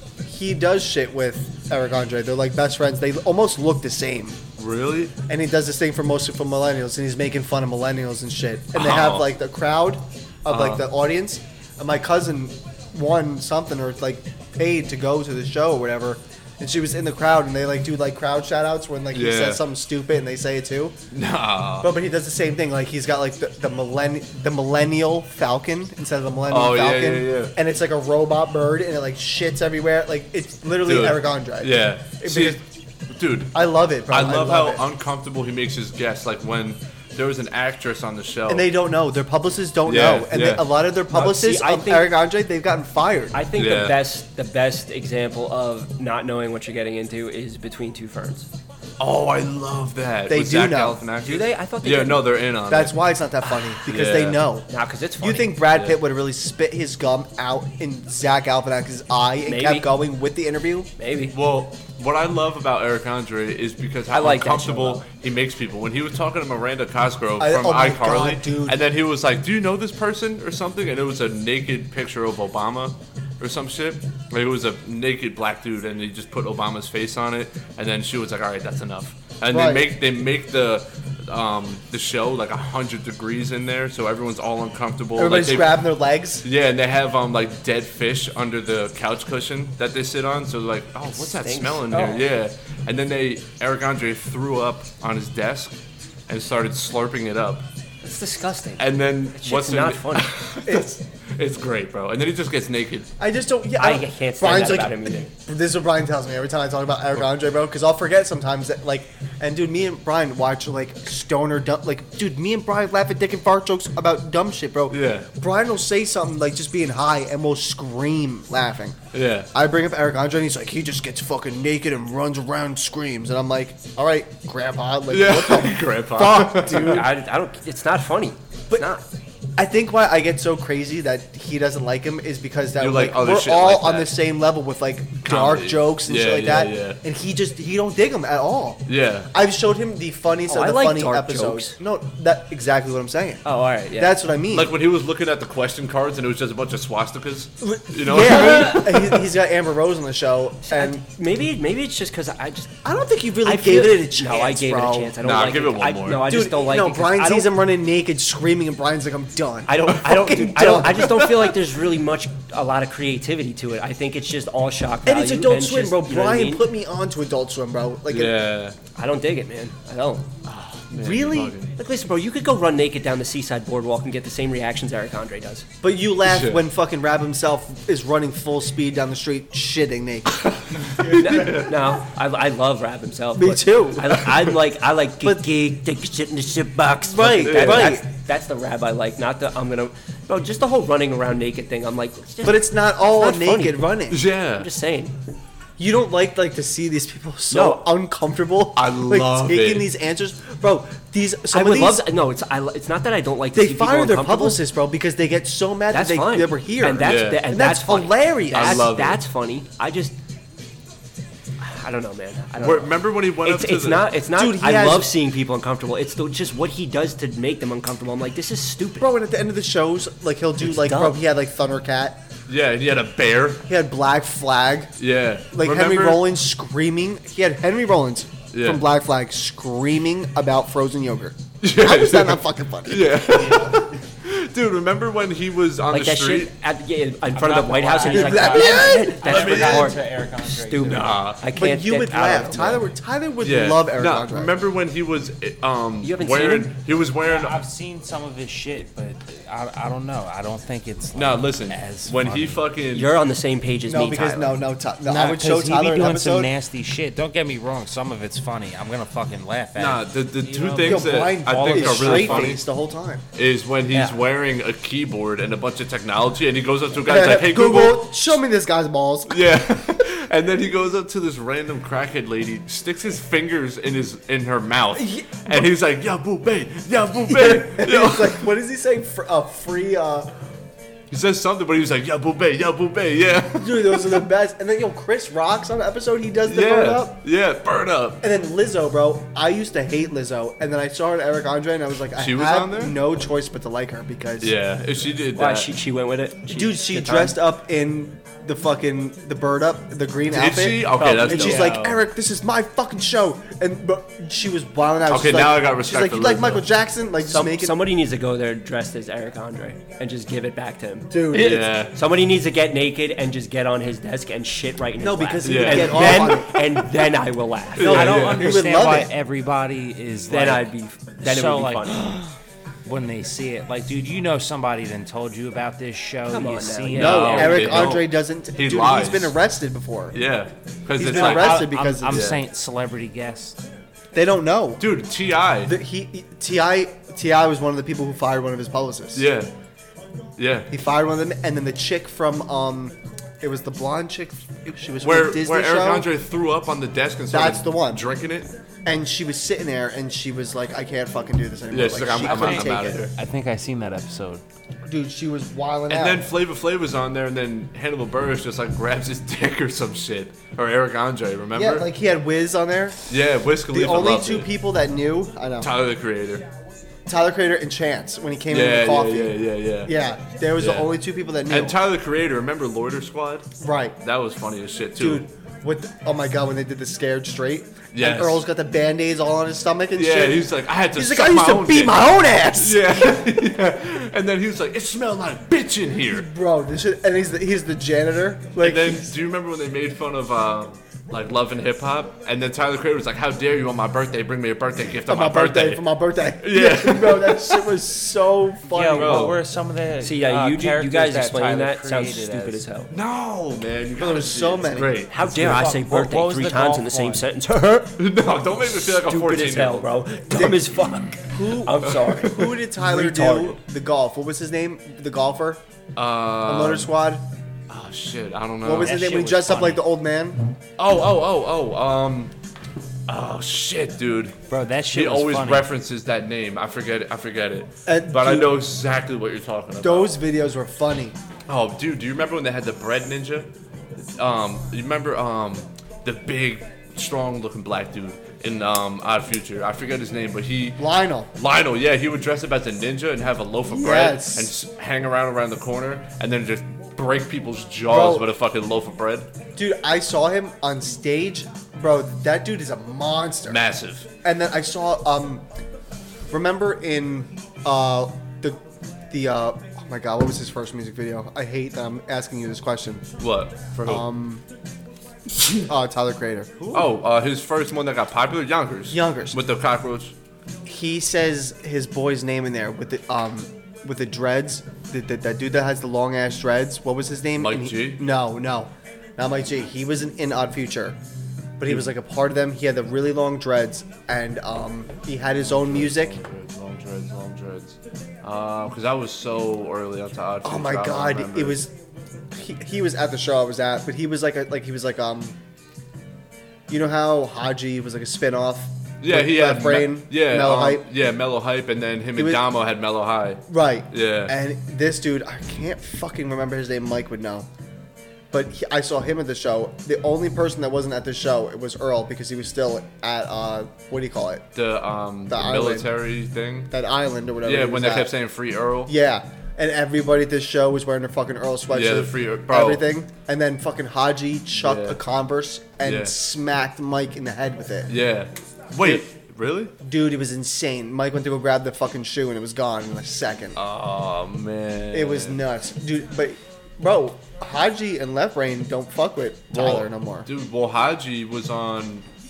he does shit with Eric Andre. They're like best friends. They almost look the same. Really? And he does this thing for mostly for millennials, and he's making fun of millennials and shit. And they have Oh. Uh-huh. like the crowd of like the audience. And my cousin won something or like paid to go to the show or whatever. And she was in the crowd, and they like do like crowd shout outs when like he Yeah. says something stupid and they say it too. Nah. But but he does the same thing. Like he's got like the, the millenn the millennial falcon instead of the millennial Oh, yeah, falcon, yeah, yeah. and it's like a robot bird, and it like shits everywhere. Like it's literally Dude. Eric Andre. Yeah. It- See, because- dude, I love it, bro. I love, how it. uncomfortable he makes his guests. Like when there was an actress on the show. and they don't know. Their publicists don't Yeah, know, and yeah. they, a lot of their publicists, I of think- Eric Andre, they've gotten fired. I think Yeah. the best the best example of not knowing what you're getting into is between two ferns. oh, I love that. They With do Zach know. Galifianakis. Do they? I thought they Yeah, didn't. no, they're in on That's it. why it's not that funny because they Yeah. know. Now, because it's funny. You think Brad Yeah. Pitt would have really spit his gum out in Zach Galifianakis' eye and Maybe. kept going with the interview? maybe? Well, what I love about Eric Andre is because how I like that uncomfortable show, he makes people. When he was talking to Miranda Cosgrove I- from oh my iCarly, God, dude. and then he was like, "Do you know this person or something?" And it was a naked picture of Obama or some shit. Like, it was a naked black dude, and he just put Obama's face on it. And then she was like, "All right, that's enough." And Right. they make they make the um, the show like hundred degrees in there, so everyone's all uncomfortable. Like, Everybody's they- grabbing their legs. yeah, and they have um like dead fish under the couch cushion that they sit on. So they're like, oh, what's that Stinks. smell in Oh. here? Yeah, and then they Eric Andre threw up on his desk and started slurping it up. It's disgusting. And then Shit's what's her not na- funny. it's it's great, bro. And then he just gets naked. I just don't. Yeah, I don't- can't stand that about him either. This is what Brian tells me every time I talk about Eric Andre, bro, because I'll forget sometimes that, like, and dude, me and Brian watch, like, stoner, dumb, like, dude, me and Brian laugh at dick and fart jokes about dumb shit, bro. Yeah. Brian will say something, like, just being high, and we'll scream laughing. Yeah. I bring up Eric Andre, and he's like, he just gets fucking naked and runs around and screams. And I'm like, all right, grandpa, like, Yeah, what the grandpa. fuck, dude? I, I don't. It's not funny. It's But- not. I think why I get so crazy that he doesn't like him is because that You like, like other we're shit all like on that. the same level with like dark Comedy. jokes and Yeah, shit like yeah, that, yeah. and he just he don't dig him at all. Yeah. I've showed him the funniest Oh, of I the like funny dark episodes. jokes. No, that exactly what I'm saying. Oh, all right. Yeah. That's what I mean. Like when he was looking at the question cards and it was just a bunch of swastikas. You know? yeah, I mean, he, he's got Amber Rose on the show, and maybe maybe it's just because I just I don't think he really I gave feel- it a chance. No, I gave bro. it a chance. I don't Nah, like give it one I- more. No, I Dude, just don't like no, it. 'cause Brian I don't, sees him running naked, screaming, and Brian's like, "I'm done." I don't. I don't. Fucking dude, I don't. done. I just don't feel like there's really much, a lot of creativity to it. I think it's just all shock And value. it's Adult just, Swim, bro. you know what I Brian mean? put me on to Adult Swim, bro. Like, Yeah. I don't dig it, man. I don't. really? fucking- Like, listen, bro. You could go run naked down the seaside boardwalk and get the same reactions Eric Andre does. But you laugh Shit. when fucking Rab himself is running full speed down the street, shitting naked. No, I, I love rap himself. Me but too. I, li- I like I like But- gig, gig take a shit in the shit box. Right, Fucking that- right. That's, that's the rap I like. Not the I'm gonna, bro. Just the whole running around naked thing. I'm like, it's just, But it's not all It's not funny. naked running. Yeah. I'm just saying. You don't like like to see these people so uncomfortable. I like, love taking it. these answers, bro. These some I of would these love. To, no, it's I, li- it's not that I don't like. to see they people fire their uncomfortable. publicists, bro, because they get so mad That's that they, fine. they were here. and that's Yeah. th- and, And that's, that's funny. hilarious. I That's, love it. That's funny. I just, I don't know, man. I don't. Where- know. Remember when he went It's, up to it's the not. It's not. Dude, he I has- love seeing people uncomfortable. It's the, just what he does to make them uncomfortable. I'm like, this is stupid. bro. And at the end of the shows, like he'll do It's like bro. dumb. He had like Thundercat. Yeah, and he had a bear. He had Black Flag. Yeah. Like Henry Remember- Rollins screaming. He had Henry Rollins Yeah. from Black Flag screaming about frozen yogurt. Yeah. How is that not fucking funny? Dude, remember when he was on like the that street? shit at, yeah, in front not of the White gonna House, and he's lie. like, That- "That's I never freaking got hard." into Eric Andre. stupid. Nah. I can't. But you get would out of laugh. it. Tyler would Tyler would Yeah. love Eric No, Andre. Remember when he was um You haven't seen wearing him? he was wearing I've seen some of his shit, but I, I don't know. I don't think it's. No, like, listen. As When funny. he fucking You're on the same page as No, me, because Tyler. no, no, Ty- no. Nah, I would show 'cause he be Tyler an doing some episode. nasty shit. Don't get me wrong. Some of it's funny. I'm gonna fucking laugh at. Nah, it. the, the You two know, things Yo, that Brian I Ball think is are really straight funny faced the whole time. is when he's Yeah. wearing a keyboard and a bunch of technology, and he goes up to a guy and he's like, "Hey, Google, Google." show me this guy's balls. Yeah, and then he goes up to this random crackhead lady, sticks his fingers in his in her mouth, Yeah. and he's like, "Ya boobay, ya boobay." And yo." it's like, what does he say? Fr- uh, free. Uh, He says something, but he was like, "Ya boobay, ya boobay," yeah, dude, those are the best. And then yo, Chris rocks on the episode. He does the burn yeah, up. yeah, burn up. And then Lizzo, bro. I used to hate Lizzo, and then I saw her at Eric Andre, and I was like, I She was have on there? no choice but to like her because Yeah, if she did Why that, she she went with it? She, dude, she good time. dressed up in the fucking the bird up, the green did outfit. she? Oh, Okay, that's And she's dope. like, Eric, this is my fucking show, and but she was wilding out. Okay, She's now like, I got She's respect like, for you like Lizzo." Michael Jackson? Like, just Some, make it, somebody needs to go there dressed as Eric Andre and just give it back to him. dude. yeah. Somebody needs to get naked and just get on his desk and shit right in No, his lap. because he would Yeah. get and off on it. then and then I will laugh. No, I don't yeah. He would understand love why it. everybody is. Then like, I'd be then it would so, be like, funny. when they see it. Like, dude, you know somebody then told you about this show. Come you on now, see you it. No, No, they Eric don't. Andre doesn't. He dude, lies. he's been arrested before. Yeah, because He's it's been like, arrested I- because I'm, I'm of- saying celebrity guest. They don't know. dude, Ti. The- he, he- Ti Ti was one of the people who fired one of his publicists. Yeah, yeah. He fired one of them, and then the chick from um, it was the blonde chick. She was from Where a Disney where Eric show, Andre threw up on the desk and started That's the one. drinking it. and she was sitting there, and she was like, "I can't fucking do this anymore." Yeah, she's like, she I'm, I'm, couldn't out, I'm take out it. of here. I think I seen that episode. Dude, she was wilding And out. then Flava Flav was on there, and then Hannibal Burris just like grabs his dick or some shit, or Eric Andre, remember? yeah, like he had Wiz on there. yeah, Wiz Khalifa The only loved two it. people that knew, I know, Tyler the Creator. Tyler Crater and Chance when he came in Yeah, with yeah, coffee. yeah, yeah, yeah, Yeah, there was the Yeah. only two people that knew. And Tyler the Creator, remember Loiter Squad? right. That was funny as shit too. dude. What? The, oh my god, when they did the scared straight. Yeah. Yes. And Earl's got the band aids all on his stomach and yeah, shit. he's like, I had to. He's suck like, I used my to own beat dick." my own ass. Yeah, yeah. And then he was like, it smelled like bitch in here. Bro, this shit, and he's the, he's the janitor. Like, And then, do you remember when they made fun of uh, like love and hip hop? And then Tyler the Creator was like, "How dare you on my birthday bring me a birthday gift for on my, birthday?" for my birthday. Yeah. bro, that shit was so funny. Yeah, bro. what were some of the See, yeah, uh, you, ju- you characters guys that explaining Tyler that sounds created stupid as as hell. no, man, you There gotta was see so it. It's many. Great. How dare I Fuck, say what- what birthday was three the times golf in the same one? sentence? No, don't make me feel like a Stupid fourteen as year hell, old. bro. Dumb as fuck. Who- I'm sorry. Who did Tyler do? Retarded. The golf. What was his name? The golfer. Uh, on Motor Squad. oh shit, I don't know. What was that his name shit when he was dressed up funny. like the old man? Oh, oh, oh, oh. Um, Oh shit, dude. Bro, that shit She was always funny. references that name. I forget it. I forget it. And but I dude- know exactly what you're talking about. Those videos were funny. Oh, dude, do you remember when they had the bread ninja? Um, you remember um, the big, strong-looking black dude in um, Odd Future? I forget his name, but he Lionel. Lionel, yeah, he would dress up as a ninja and have a loaf of Yes. bread and s- hang around around the corner and then just break people's jaws Bro. with a fucking loaf of bread. Dude, I saw him on stage. Bro, that dude is a monster. Massive. And then I saw um remember in uh the the uh oh my god, what was his first music video? I hate that I'm asking you this question. What? For who? Um uh Tyler Creator. oh, uh, his first one that got popular, Yonkers. Yonkers. With the cockroach. He says his boy's name in there with the um with the dreads. The, the, that dude that has the long ass dreads. What was his name? Mike And he- G? No, no. Not Mike G. He was in, in Odd Future. But he was like a part of them. He had the really long dreads and um he had his own music. Long dreads, long dreads. Because I was so early onto Odd Oh Future, my I don't god, remember. it was. He, he was at the show I was at, but he was like a like he was like um. You know how Haji was like a spinoff. Yeah, with he Left had brain. Me- yeah, mellow um, hype. Yeah, mellow hype, and then him He and was- Damo had mellow high. Right. Yeah. And this dude, I can't fucking remember his name. Mike would know. But he, I saw him at the show. The only person that wasn't at the show it was Earl because he was still at uh what do you call it? The um The island. military thing. That island or whatever. Yeah, he when was they at. kept saying free Earl. Yeah. And everybody at this show was wearing a fucking Earl sweatshirt. Yeah, the free- bro. Everything. And then fucking Haji chucked Yeah. a Converse and Yeah. smacked Mike in the head with it. Yeah. Wait, really? Dude, it was insane. Mike went to go grab the fucking shoe and it was gone in a second. Oh man. it was nuts. Dude, but, bro, Haji and Left Brain don't fuck with Well, Tyler no more. Dude, well Haji was on